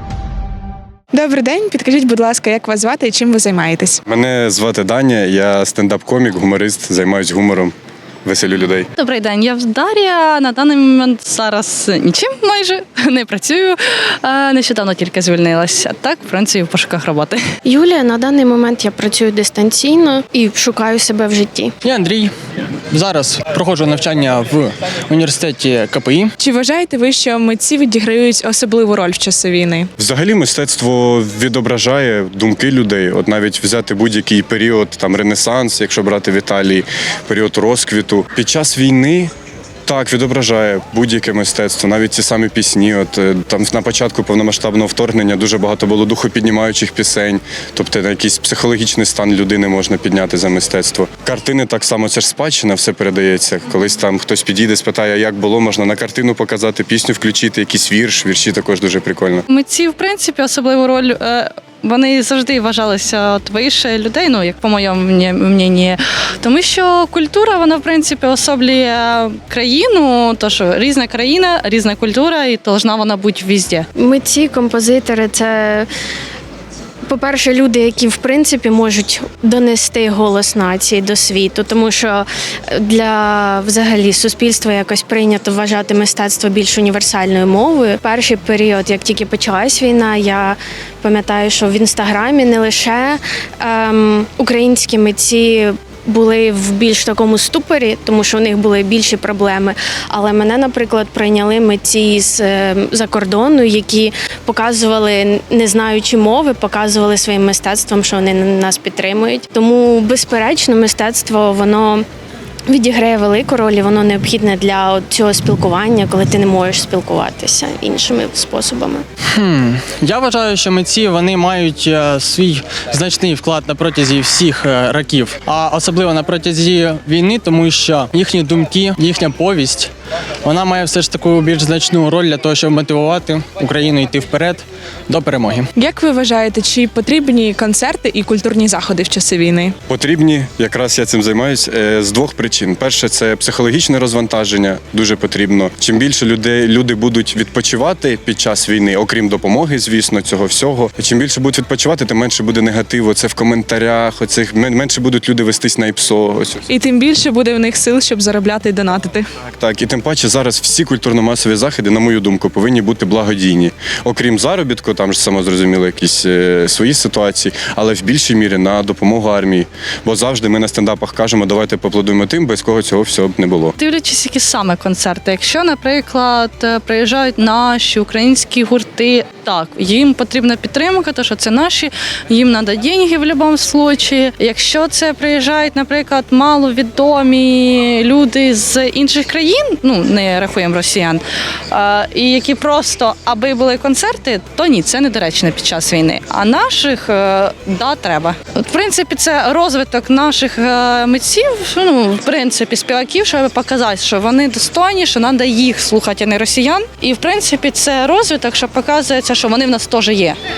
Добрий день, підкажіть, будь ласка, як вас звати і чим ви займаєтесь? Мене звати Даня, я стендап-комік, гуморист, займаюсь гумором, веселю людей. Добрий день, я Дар'я. На даний момент зараз нічим майже не працюю. Нещодавно тільки звільнилася. Так, в принципі, в пошуках роботи. Юлія, на даний момент я працюю дистанційно і шукаю себе в житті. Я Андрій. Зараз проходжу навчання в університеті КПІ. Чи вважаєте ви, що митці відіграють особливу роль в часи війни? Взагалі мистецтво відображає думки людей. От навіть взяти будь-який період, там Ренесанс, якщо брати в Італії, період розквіту. Під час війни. Так, відображає будь-яке мистецтво, навіть ці самі пісні. От е, там на початку повномасштабного вторгнення дуже багато було духопіднімаючих пісень, тобто на якийсь психологічний стан людини можна підняти за мистецтво. Картини так само це ж спадщина, все передається. Колись там хтось підійде, спитає, як було, можна на картину показати, пісню включити, якийсь вірш. Вірші також дуже прикольно. Митці, в принципі, особливу роль. е, Вони завжди вважалися от вище людей, ну як по моєму мненні. Тому що культура, вона в принципі особлює країну, тож різна країна, різна культура, і повинна вона бути везде. Митці, композитори це. По-перше, люди, які в принципі можуть донести голос нації до світу, тому що для взагалі суспільства якось прийнято вважати мистецтво більш універсальною мовою. Перший період, як тільки почалась війна, я пам'ятаю, що в інстаграмі не лише ем, українські митці були в більш такому ступорі, тому що у них були більші проблеми. Але мене, наприклад, прийняли митці з е, за кордону, які показували, не знаючи мови, показували своїм мистецтвом, що вони нас підтримують. Тому, безперечно, мистецтво воно. Відіграє велику роль, і воно необхідне для цього спілкування, коли ти не можеш спілкуватися іншими способами. Хм. Я вважаю, що митці вони мають е, свій значний вклад на протязі всіх е, років, а особливо на протязі війни, тому що їхні думки, їхня повість, вона має все ж таку більш значну роль для того, щоб мотивувати Україну йти вперед до перемоги. Як ви вважаєте, чи потрібні концерти і культурні заходи в часи війни? Потрібні, якраз я цим займаюсь е, з двох причин. Перше, це психологічне розвантаження, дуже потрібно. Чим більше людей люди будуть відпочивати під час війни, окрім допомоги, звісно, цього всього. Чим більше будуть відпочивати, тим менше буде негативу. Це в коментарях. Оцих мен- менше будуть люди вестись на іпсо. Ось ось. І тим більше буде в них сил, щоб заробляти і донатити. Так, і тим паче зараз всі культурно-масові заходи, на мою думку, повинні бути благодійні. Окрім заробітку, там ж само зрозуміло якісь е, свої ситуації, але в більшій мірі на допомогу армії. Бо завжди ми на стендапах кажемо, давайте поплодуємо тим, без кого цього всього б не було. Дивлячись, які саме концерти. Якщо, наприклад, е, приїжджають наші українські гурти, так їм потрібна підтримка, тому що це наші, їм треба деньги в будь-якому випадку. Якщо це приїжджають, наприклад, маловідомі люди з інших країн, ну не рахуємо росіян, і які просто аби були концерти, то ні, це недоречно під час війни. А наших е, да треба. От, в принципі, це розвиток наших е, митців, ну в принципі, співаків, щоб показати, що вони достойні, що треба їх слухати, а не росіян. І в принципі, це розвиток, що показується, що вони в нас теж є.